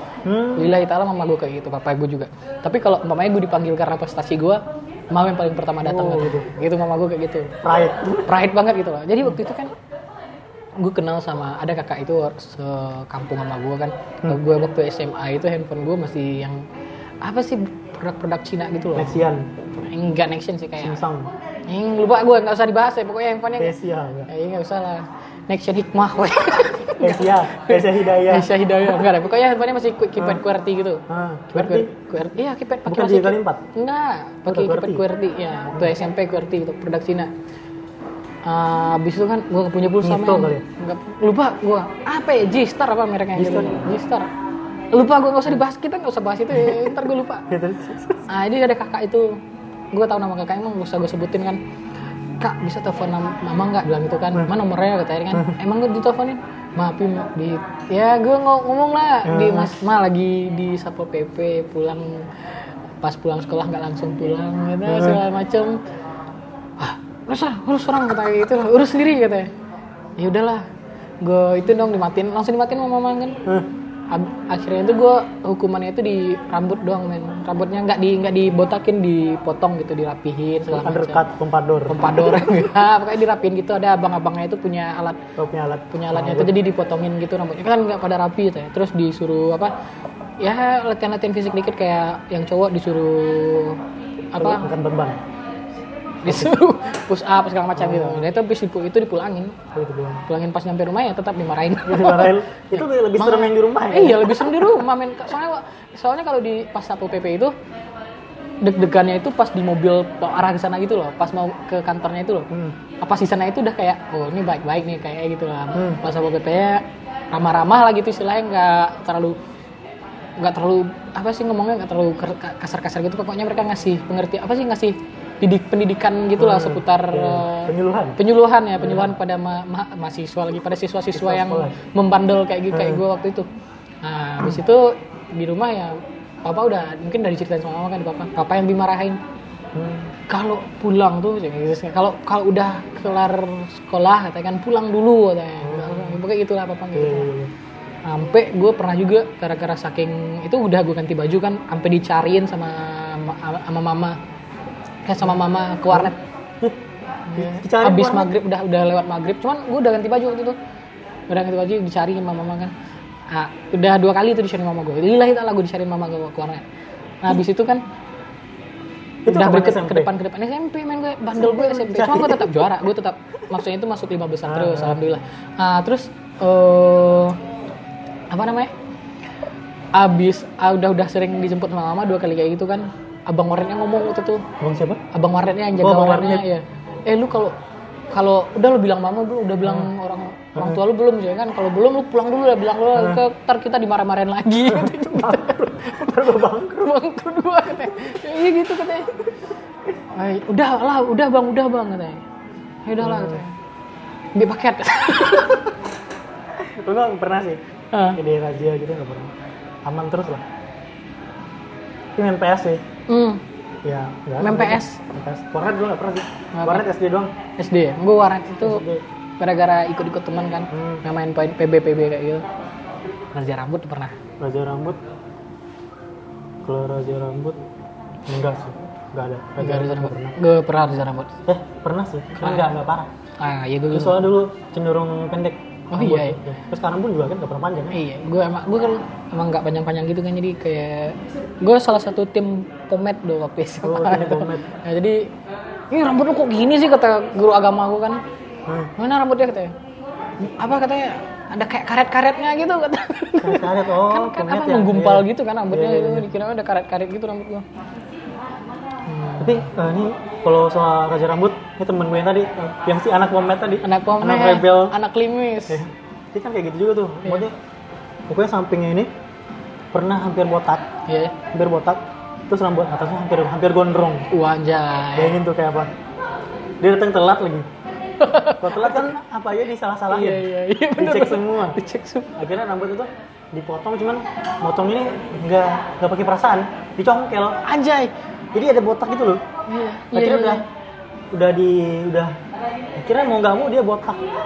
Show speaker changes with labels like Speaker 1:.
Speaker 1: Hmm.
Speaker 2: Lillahi ta'ala mama gue kayak gitu, papa gue juga. Tapi kalau mamanya gue dipanggil karena prestasi gue, mama yang paling pertama datang
Speaker 1: Oh,
Speaker 2: kan.
Speaker 1: gitu.
Speaker 2: gitu. mama gue kayak gitu.
Speaker 1: Pride.
Speaker 2: Pride banget gitu loh. Jadi waktu itu kan gue kenal sama ada kakak itu sekampung sama gue kan.
Speaker 1: Hmm.
Speaker 2: Gue waktu SMA itu handphone gue masih yang apa sih produk-produk Cina gitu loh.
Speaker 1: Nexian,
Speaker 2: Enggak action sih kayak
Speaker 1: Samsung,
Speaker 2: yang lupa gue nggak usah dibahas ya pokoknya handphonenya
Speaker 1: Pesia, enggak.
Speaker 2: ya nggak usah lah Nextion Hikmah weh
Speaker 1: Pesia, Pesia Hidayah.
Speaker 2: Aisyah Hidayah enggak ada pokoknya handphonenya masih ki- keypad QWERTY gitu
Speaker 1: Ah,
Speaker 2: keypad
Speaker 1: berarti
Speaker 2: QWERTY QWERTY iya keypad pakai
Speaker 1: bukan
Speaker 2: masih
Speaker 1: tiga kali empat.
Speaker 2: enggak pakai
Speaker 1: udah
Speaker 2: keypad
Speaker 1: QWERTY.
Speaker 2: QWERTY ya waktu SMP QWERTY gitu produk Cina eh, abis Nah, itu kan gue punya pulsa
Speaker 1: Mito
Speaker 2: men.
Speaker 1: kali ya?
Speaker 2: Nggak, lupa gue apa ya G-Star apa mereknya gitu
Speaker 1: G-Star.
Speaker 2: G-Star lupa gue nggak usah dibahas kita nggak usah bahas itu ya. ntar gue lupa
Speaker 1: Ya, terus.
Speaker 2: ah ini ada kakak itu gue tahu nama kakaknya emang gak usah gue sebutin kan kak bisa telepon nam- mama nggak bilang gitu kan mana nomornya katanya kan emang gue diteleponin maaf Pim, di ya gue ngo- ngomong lah di mas ma lagi di satpol pp pulang pas pulang sekolah nggak langsung pulang gitu segala macem ah urus lah urus orang kata kayak gitu urus sendiri katanya ya udahlah gue itu dong dimatiin langsung dimatiin sama mama kan
Speaker 1: Hah,
Speaker 2: Ab- akhirnya itu gue hukumannya itu di rambut doang men rambutnya nggak di nggak dibotakin dipotong gitu dirapihin segala macam
Speaker 1: Undercut, pompadour.
Speaker 2: pompador enggak pokoknya dirapihin gitu ada abang-abangnya itu punya alat
Speaker 1: Kau punya alat.
Speaker 2: punya alatnya itu jadi dipotongin gitu rambutnya kan nggak pada rapi gitu ya terus disuruh apa ya latihan-latihan fisik dikit kayak yang cowok disuruh
Speaker 1: Apa?
Speaker 2: apa
Speaker 1: Angkat beban.
Speaker 2: disuruh push up segala macam gitu nah itu habis dipu- itu dipulangin
Speaker 1: Kalau itu doang.
Speaker 2: pulangin pas nyampe rumah ya tetap dimarahin
Speaker 1: Dimarahin. itu lebih serem yang di rumah ya.
Speaker 2: Eh, iya lebih serem di rumah men. Soalnya soalnya kalau di pas satpol pp itu deg-degannya itu pas di mobil arah ke sana gitu loh, pas mau ke kantornya itu loh.
Speaker 1: Hmm.
Speaker 2: Apa di sana itu udah kayak oh ini baik-baik nih kayak gitu lah.
Speaker 1: Hmm.
Speaker 2: Pas satpol pp -nya ramah-ramah lah gitu istilahnya nggak terlalu nggak terlalu apa sih ngomongnya nggak terlalu ker- kasar-kasar gitu pokoknya mereka ngasih pengerti apa sih ngasih didik pendidikan gitu
Speaker 1: Hmm.
Speaker 2: lah seputar eh,
Speaker 1: Iya. Penyuluhan.
Speaker 2: penyuluhan ya penyuluhan pada ma- ma- mahasiswa lagi pada siswa-siswa yang membandel kayak gitu kayak gue waktu itu nah habis itu di rumah ya papa udah mungkin dari ceritain sama mama kan di papa papa yang dimarahin
Speaker 1: Hmm.
Speaker 2: kalau pulang tuh kayak gitu. kalau kalau udah kelar sekolah katanya kan pulang dulu katanya pokoknya gitulah papa
Speaker 1: Iya,
Speaker 2: gitu
Speaker 1: iya, iya.
Speaker 2: sampai gue pernah juga gara-gara saking itu udah gue ganti baju kan sampai dicariin sama ma- sama mama kayak sama mama ke warnet
Speaker 1: Di-
Speaker 2: Abis
Speaker 1: dicari warnet.
Speaker 2: maghrib udah udah lewat maghrib cuman gue udah ganti baju waktu itu udah ganti baju dicari sama mama kan Ah, udah dua kali itu dicari mama gue lillahi ta'ala gue dicariin mama gue ke warnet nah habis itu kan
Speaker 1: Itu
Speaker 2: udah
Speaker 1: kapan
Speaker 2: berikut
Speaker 1: SMP?
Speaker 2: ke depan ke depan SMP main gue bandel gue SMP cuma gue tetap juara gue tetap maksudnya itu masuk lima besar terus alhamdulillah Ah, terus eh apa namanya abis ah, udah udah sering dijemput sama mama dua kali kayak gitu kan abang warnetnya ngomong waktu itu
Speaker 1: Abang siapa?
Speaker 2: abang warnetnya yang jaga
Speaker 1: Oh, abang
Speaker 2: warnetnya ya eh lu kalau kalau udah lu bilang mama belum udah bilang
Speaker 1: Ah.
Speaker 2: orang orang tua lu belum ya kan kalau belum lu pulang dulu udah bilang lu
Speaker 1: Ah.
Speaker 2: ke ntar kita dimarah-marahin lagi gitu
Speaker 1: Baru bangkrut.
Speaker 2: bang kedua katanya Ya, iya gitu katanya Ay, udah lah udah bang udah bang katanya ya udah lah
Speaker 1: Hmm.
Speaker 2: katanya ambil paket
Speaker 1: Lu nggak pernah sih.
Speaker 2: Ah.
Speaker 1: Ide razia gitu nggak pernah. Aman terus lah. Itu main PS sih.
Speaker 2: hmm.
Speaker 1: Ya, nggak ada.
Speaker 2: Main PS?
Speaker 1: Main PS. Warnet dulu nggak pernah sih.
Speaker 2: Nggak
Speaker 1: Warnet SD doang.
Speaker 2: SD ya gue warnet itu
Speaker 1: SD.
Speaker 2: gara-gara ikut-ikut teman kan
Speaker 1: Hmm.
Speaker 2: yang main poin PB PB kayak gitu kerja rambut pernah
Speaker 1: Raja rambut. Kalau raja rambut enggak sih. Enggak ada.
Speaker 2: Gak
Speaker 1: Raja rambut
Speaker 2: kerja
Speaker 1: nggak
Speaker 2: rambut
Speaker 1: pernah.
Speaker 2: gue pernah kerja rambut
Speaker 1: Eh, pernah sih. Cuman enggak enggak parah.
Speaker 2: ah iya gue
Speaker 1: Terus soalnya dulu cenderung pendek.
Speaker 2: Oh,
Speaker 1: rambut.
Speaker 2: iya,
Speaker 1: Ya. Terus sekarang pun juga kan nggak pernah panjang kan?
Speaker 2: iya gue emang gue kan emang nggak panjang-panjang gitu kan jadi kayak gue salah satu tim pomet dulu waktu SMA
Speaker 1: Oh, ini gomet.
Speaker 2: Nah, jadi ini rambut lu kok gini sih kata guru agama aku kan.
Speaker 1: Hmm.
Speaker 2: Mana rambutnya katanya? Apa katanya? Ada kayak karet-karetnya gitu kata.
Speaker 1: Karet-karet. Oh,
Speaker 2: kan kan apa
Speaker 1: gomet ya.
Speaker 2: menggumpal
Speaker 1: Iya.
Speaker 2: gitu kan rambutnya
Speaker 1: Iya, iya,
Speaker 2: itu dikira ada karet-karet gitu rambut gua.
Speaker 1: Tapi eh, ini kalau soal raja rambut, ini temen gue yang tadi, eh, yang si anak pomet tadi,
Speaker 2: Anak pomet,
Speaker 1: anak rebel,
Speaker 2: anak limis.
Speaker 1: Eh, dia kan kayak gitu juga tuh. Maksudnya, pokoknya sampingnya ini pernah hampir botak,
Speaker 2: Iya.
Speaker 1: hampir botak, terus rambut atasnya hampir hampir gondrong.
Speaker 2: Wah, Uh, anjay.
Speaker 1: Bayangin tuh kayak apa? Dia datang telat lagi. Kalau telat kan apa aja disalah-salahin,
Speaker 2: Iya, iya, iya bener.
Speaker 1: dicek semua.
Speaker 2: Dicek semua.
Speaker 1: Akhirnya rambut itu dipotong, cuman motong ini nggak nggak pakai perasaan, dicongkel.
Speaker 2: Anjay.
Speaker 1: Jadi ada botak gitu loh.
Speaker 2: Iya. iya,
Speaker 1: akhirnya
Speaker 2: iya.
Speaker 1: udah udah di udah akhirnya mau nggak mau dia botak